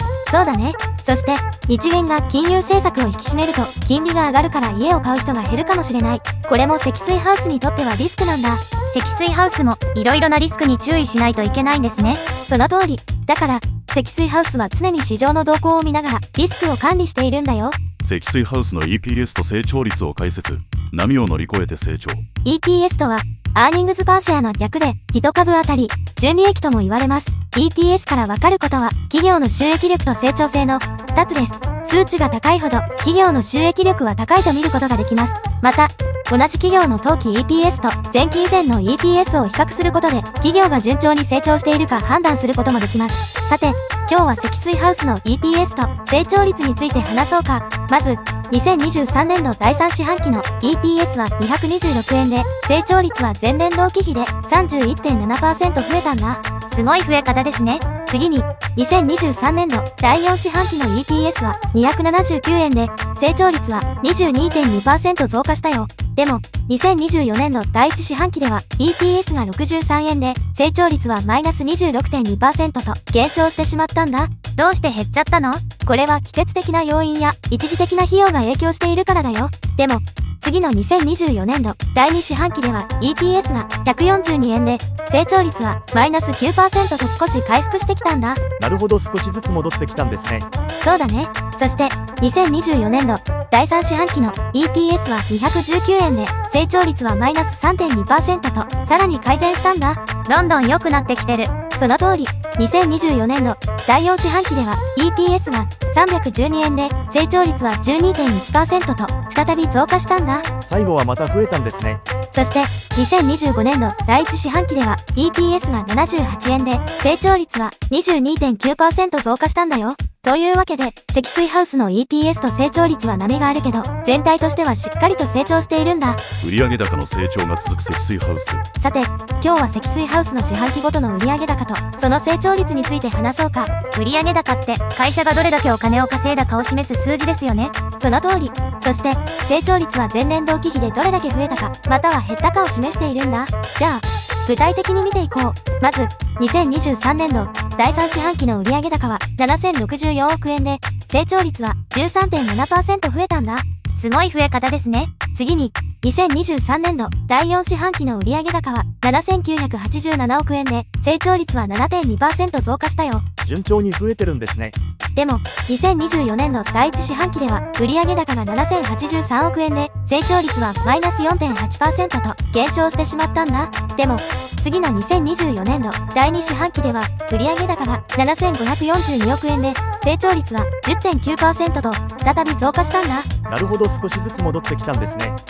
そうだね。そして、日銀が金融政策を引き締めると、金利が上がるから家を買う人が減るかもしれない。これも積水ハウスにとってはリスクなんだ。積水ハウスも色々なリスクに注意しないといけないんですね。その通り。だから、積水ハウスは常に市場の動向を見ながら、リスクを管理しているんだよ。積水ハウスの EPS と成長率を解説波を乗り越えて成長 EPS とは、アーニングズパーシェアの略で、1株当たり、純利益とも言われます。EPS からわかることは、企業の収益力と成長性の2つです。数値が高いほど、企業の収益力は高いと見ることができます。また、同じ企業の当期 EPS と前期以前の EPS を比較することで、企業が順調に成長しているか判断することもできます。さて、今日は積水ハウスの EPS と成長率について話そうか。まず、2023年度第3四半期の EPS は226円で、成長率は前年同期比で31.7%増えたんだ。すごい増え方ですね。次に、2023年度第4四半期の EPS は279円で、成長率は22.2%増加したよ。でも、2024年度第1四半期では EPS が63円で、成長率はマイナス26.2%と減少してしまったんだ。どうして減っちゃったの？これは季節的な要因や一時的な費用が影響しているからだよ。でも、次の2024年度第2四半期では EPS が142円で、成長率はマイナス9%と少し回復してきたんだ。なるほど少しずつ戻ってきたんですねそうだね。そして、2024年度第3四半期の EPS は219円で、成長率はマイナス3.2%と、さらに改善したんだ。どんどん良くなってきてる。その通り、2024年度第4四半期では EPS が312円で、成長率は12.1%と、再び増加したんだ。最後はまた増えたんですねそして、2025年度第1四半期では EPS が78円で、成長率は22.9%増加したんだよ。というわけで、積水ハウスの EPS と成長率は波があるけど、全体としてはしっかりと成長しているんだ。売上高の成長が続く積水ハウスさて、今日は積水ハウスの四半期ごとの売上高と、その成長率について話そうか。売上高って会社がどれだけお金を稼いだかを示す数字ですよね。その通り。そして、成長率は前年同期比でどれだけ増えたか、または減ったかを示しているんだ。じゃあ、具体的に見ていこう。まず、2023年度第3四半期の売上高は7064億円で、成長率は13.7%増えたんだ。すごい増え方ですね。次に、2023年度第4四半期の売上高は7987億円で、成長率は7.2%増加したよ。順調に増えてるんですねでも、2024年の第1四半期では、売上高が7083億円で、成長率はマイナス4.8%と減少してしまったんだ。でも、次の2024年度第2四半期では、売上高が7542億円で、成長率は10.9%と再び増加したんだ。なるほど少しずつ戻ってきたんですね